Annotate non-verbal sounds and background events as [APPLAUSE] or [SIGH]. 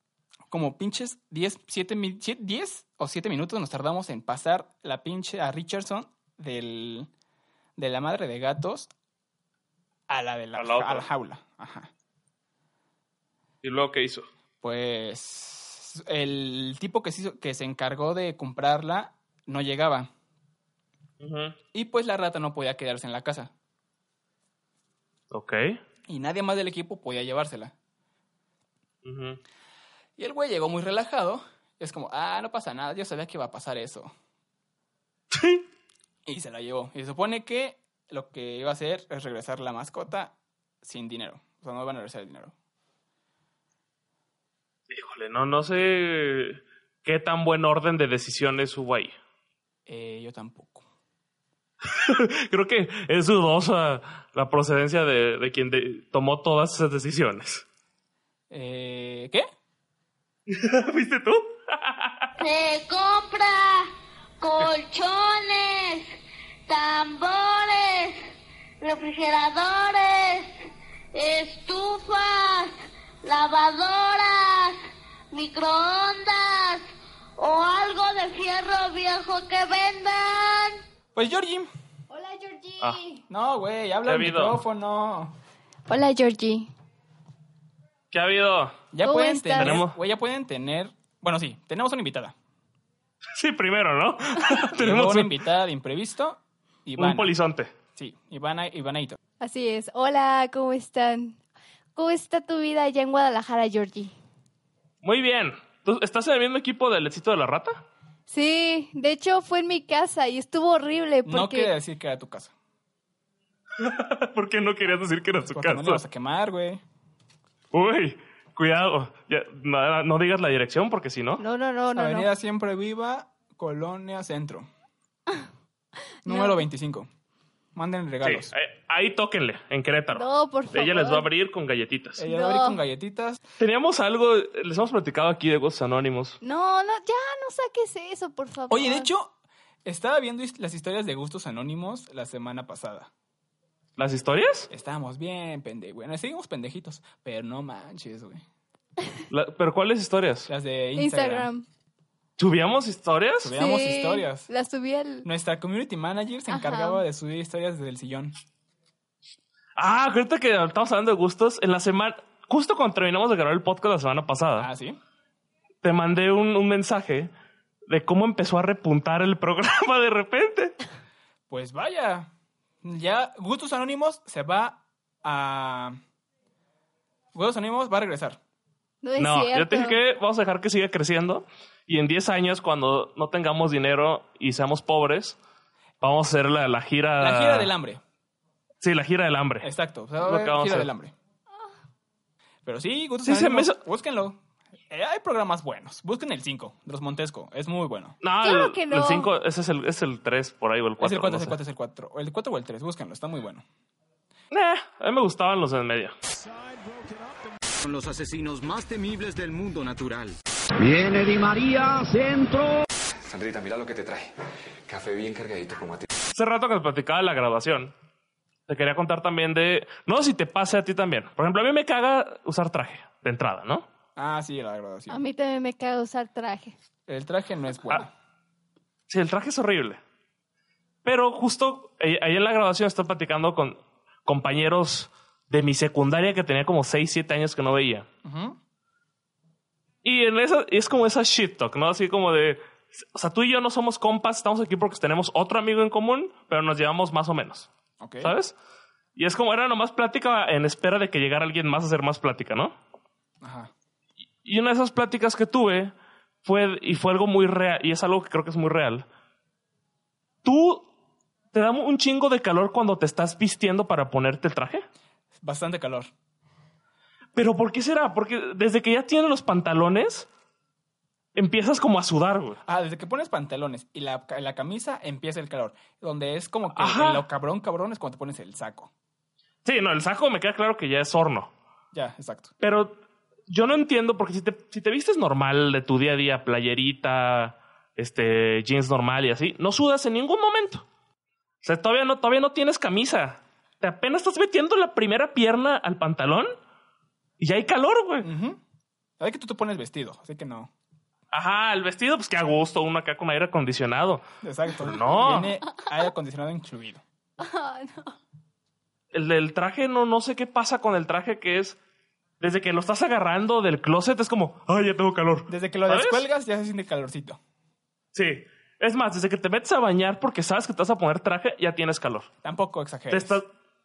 como pinches 10, 7, mi- sie- 10 o 7 minutos nos tardamos en pasar la pinche a Richardson del, de la madre de gatos a la de la, A la otra. a la jaula. Ajá. ¿Y luego qué hizo? Pues el tipo que se, hizo- que se encargó de comprarla no llegaba. Ujú. Y pues la rata no podía quedarse en la casa. Ok. Y nadie más del equipo podía llevársela. Ujú. Y el güey llegó muy relajado. Es como, ah, no pasa nada, yo sabía que iba a pasar [LAUGHS] eso. y se la llevó. Y se supone que lo que iba a hacer es regresar la mascota sin dinero. O sea, no van a regresar el dinero. Híjole, no, no sé qué tan buen orden de decisiones hubo ahí. Eh, yo tampoco. Creo que es dudosa la procedencia de, de quien de- tomó todas esas [LAUGHS] decisiones. Eh, ¿Qué? ¿Fuiste tú? Se compra colchones, tambores, refrigeradores, estufas, lavadoras, microondas o algo de fierro viejo que vendan. Pues Georgie. Hola Georgie. Ah. No, güey, habla ¿Qué ha el habido? micrófono. Hola Georgie. ¿Qué ha habido? Ya ¿Cómo pueden estás? tener, Tenemos- güey, ya pueden tener. Bueno, sí, tenemos una invitada. [LAUGHS] Sí, primero, [LAUGHS] ¿no? Llegó Tenemos una un, invitada de imprevisto. Ivana. un polizonte. Sí, Ivana, Ivana Ito. Así es. Hola, ¿cómo están? ¿Cómo está tu vida allá en Guadalajara, Georgie? Muy bien. ¿Tú estás en el mismo equipo del éxito de la rata? Sí, de hecho fue en mi casa y estuvo horrible No porque quiere decir que era tu casa. [LAUGHS] ¿Por qué no querías decir que era su Porque no la vas casa? a quemar, güey. Uy, cuidado. Ya, no, no digas la dirección porque si no. no, no, no, no, no. Avenida Siempre Viva, Colonia Centro. Número [LAUGHS] No. 25. Manden Sí, regalos. ahí, ahí tóquenle, en Querétaro. No, por favor. Ella les va a abrir con galletitas. Ella va a No. Eh, abrir con galletitas. Teníamos algo, les hemos platicado aquí de Ghosts Anónimos. No, no, ya no saques eso, por favor. Oye, de hecho, estaba viendo his- las historias de gustos anónimos la semana pasada. ¿Las historias? Estábamos bien pendejos. Bueno, seguimos pendejitos, pero no manches, güey. La- ¿Pero cuáles historias? Las de Instagram. Instagram. ¿Subíamos historias? Subí- Veamos historias. La subí al Nuestra community manager se Ajá. encargaba de subir historias desde el sillón. Ah, ahorita que estamos hablando de gustos, en la semana, justo cuando terminamos de grabar el podcast la semana pasada, Ah, ¿sí? te mandé un, un mensaje de cómo empezó a repuntar el [LAUGHS] programa de repente. Pues vaya. Ya Gustos Anónimos se va a... Gustos Anónimos va a regresar. No es no, yo cierto. te dije que vamos a dejar que siga creciendo y en 10 años, cuando no tengamos dinero y seamos pobres, vamos a hacer la, la gira... La gira del hambre. Sí, la gira del hambre. Exacto. O sea, Ah. Lo va a haber que vamos gira a del hacer. hambre. Pero sí, gustos Sí, se Anónimos, me hizo- búsquenlo. Eh, hay programas buenos. Busquen el 5, de los Montesco. Es muy bueno. No, Claro el- que el no. 5, ese es el, es el 3 por ahí o el 4. es el 4, es el 4, es el 4. El 4 o el 3, búsquenlo. Está muy bueno. a mí me gustaban los en medio. Son los asesinos más temibles del mundo natural. Viene Di María, centro. Sandrita, mira lo que te trae. Café bien cargadito como a ti. Hace rato que te platicaba de la graduación, te quería contar también de... No sé si te pase a ti también. Por ejemplo, a mí me caga usar traje de entrada, ¿no? Ah, sí, la A graduación. mí también me caga usar traje. [LAUGHS] El traje no Ah. es bueno. Sí, el traje es horrible. Pero justo ahí ahí en la graduación estoy platicando con compañeros de mi secundaria que tenía como 6, 7 años que no veía. Ujú. Y en esa, y es como esa shit talk, ¿no? Así como de, o sea, tú y yo no somos compas, estamos aquí porque tenemos otro amigo en común, pero nos llevamos más o menos, Ok. ¿sabes? Y es como, era nomás plática en espera de que llegara alguien más a hacer más plática, ¿no? Ajá. Y una de esas pláticas que tuve fue, y fue algo muy real, y es algo que creo que es muy real. Tú ¿Te da un chingo de calor cuando te estás vistiendo para ponerte el traje? Bastante calor. ¿Pero por qué será? Porque desde que ya tienes los pantalones, empiezas como a sudar, güey. Ah, desde que pones pantalones y la, ca- la camisa empieza el calor. Donde es como que Ajá. lo cabrón, cabrón es cuando te pones el saco. Sí, no, el saco me queda claro que ya es horno. Ya, exacto. Pero yo no entiendo, porque si te, si te vistes normal de tu día a día, playerita, este, jeans normal y así, no sudas en ningún momento. O sea, todavía no, todavía no tienes camisa. Te apenas estás metiendo la primera pierna al pantalón y ya hay calor, güey. Ujú. La verdad que tú te pones vestido, así que no. Ajá, el vestido, pues qué a gusto, uno acá con aire acondicionado. Exacto. No. Tiene aire acondicionado incluido. Ah, no. El del traje, no, no sé qué pasa con el traje que es. Desde que lo estás agarrando del closet, es como, ay, ya tengo calor. Desde que lo ¿Sabes? descuelgas ya se siente calorcito. Sí. Es más, desde que te metes a bañar porque sabes que te vas a poner traje, ya tienes calor. Tampoco Te exageres. estás.